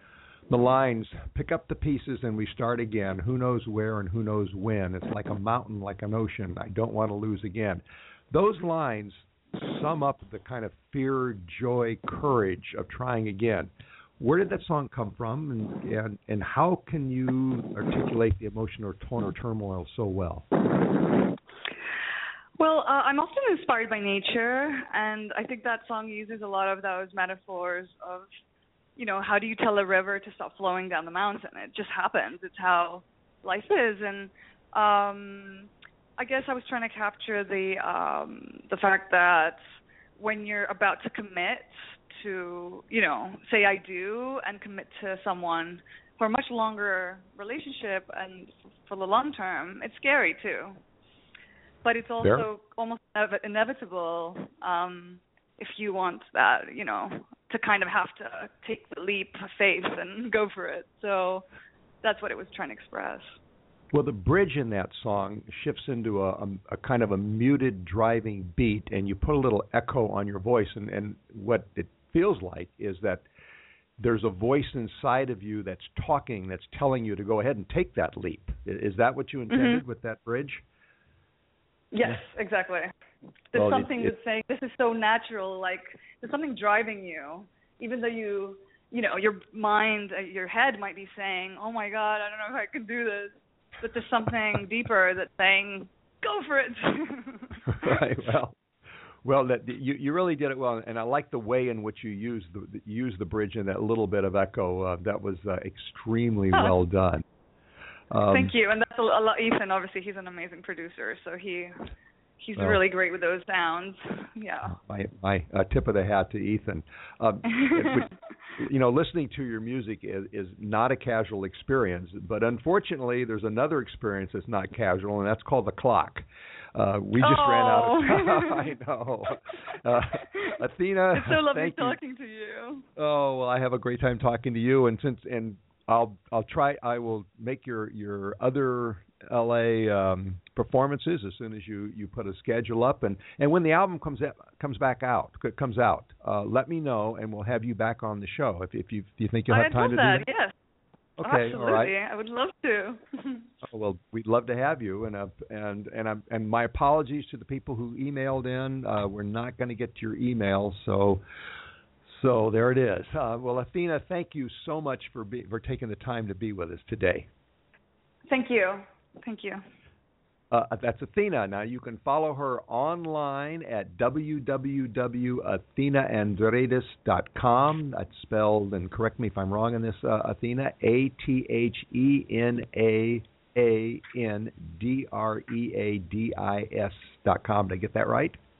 Lines pick up the pieces and we start again. Who knows where and who knows when? It's like a mountain, like an ocean. I don't want to lose again. Those lines sum up the kind of fear, joy, courage of trying again. Where did that song come from, and and, and how can you articulate the emotion or tone or turmoil so well? well uh, i'm often inspired by nature and i think that song uses a lot of those metaphors of you know how do you tell a river to stop flowing down the mountain? It just happens. It's how life is. And um i guess i was trying to capture the um the fact that when you're about to commit to you know say i do and commit to someone for a much longer relationship and for the long term it's scary too. But it's also Fair. almost inev- inevitable um if you want that you know to kind of have to take the leap of faith and go for it so that's what it was trying to express Well, the bridge in that song shifts into a, a, a kind of a muted driving beat, and you put a little echo on your voice, and, and what it feels like is that there's a voice inside of you that's talking, that's telling you to go ahead and take that leap. Is that what you intended Mhm. with that bridge? Yes exactly there's Well, something it- that's saying this is so natural like there's something driving you even though you you know your mind uh, your head might be saying oh my god i don't know if i can do this but there's something deeper that's saying go for it right. Well, well, that you you really did it well, and I like the way in which you used the used the bridge and that little bit of echo. Uh, that was uh, extremely Oh. well done. Um, Thank you, and that's a, a lot. Ethan, obviously, he's an amazing producer, so he he's Well. really great with those sounds. Yeah. my my uh, tip of the hat to Ethan. Um, you know, listening to your music is, is not a casual experience, but unfortunately, there's another experience that's not casual, and that's called the clock. Uh, we just ran out of Oh. I know. Uh, Athena, it's so lovely thank you. talking to you. Oh well, I have a great time talking to you, and since and I'll I'll try. I will make your your other LA um, performances as soon as you you put a schedule up, and and when the album comes out, comes back out comes out, uh, let me know, and we'll have you back on the show if if you if you think you'll have I'd time to that. do Yes. Okay, Absolutely. all right. I would love to. Oh, well, we'd love to have you, and uh, and and I'm, and my apologies to the people who emailed in. Uh, we're not going to get to your email, so so there it is. Uh, well, Athena, thank you so much for be, for taking the time to be with us today. Thank you. Thank you. Uh, that's Athena. Now you can follow her online at www.athenaandreadis.com. That's spelled, and correct me if I'm wrong on this, uh, Athena, A T H E N A A N D R E A D I S dot com. Did I get that right?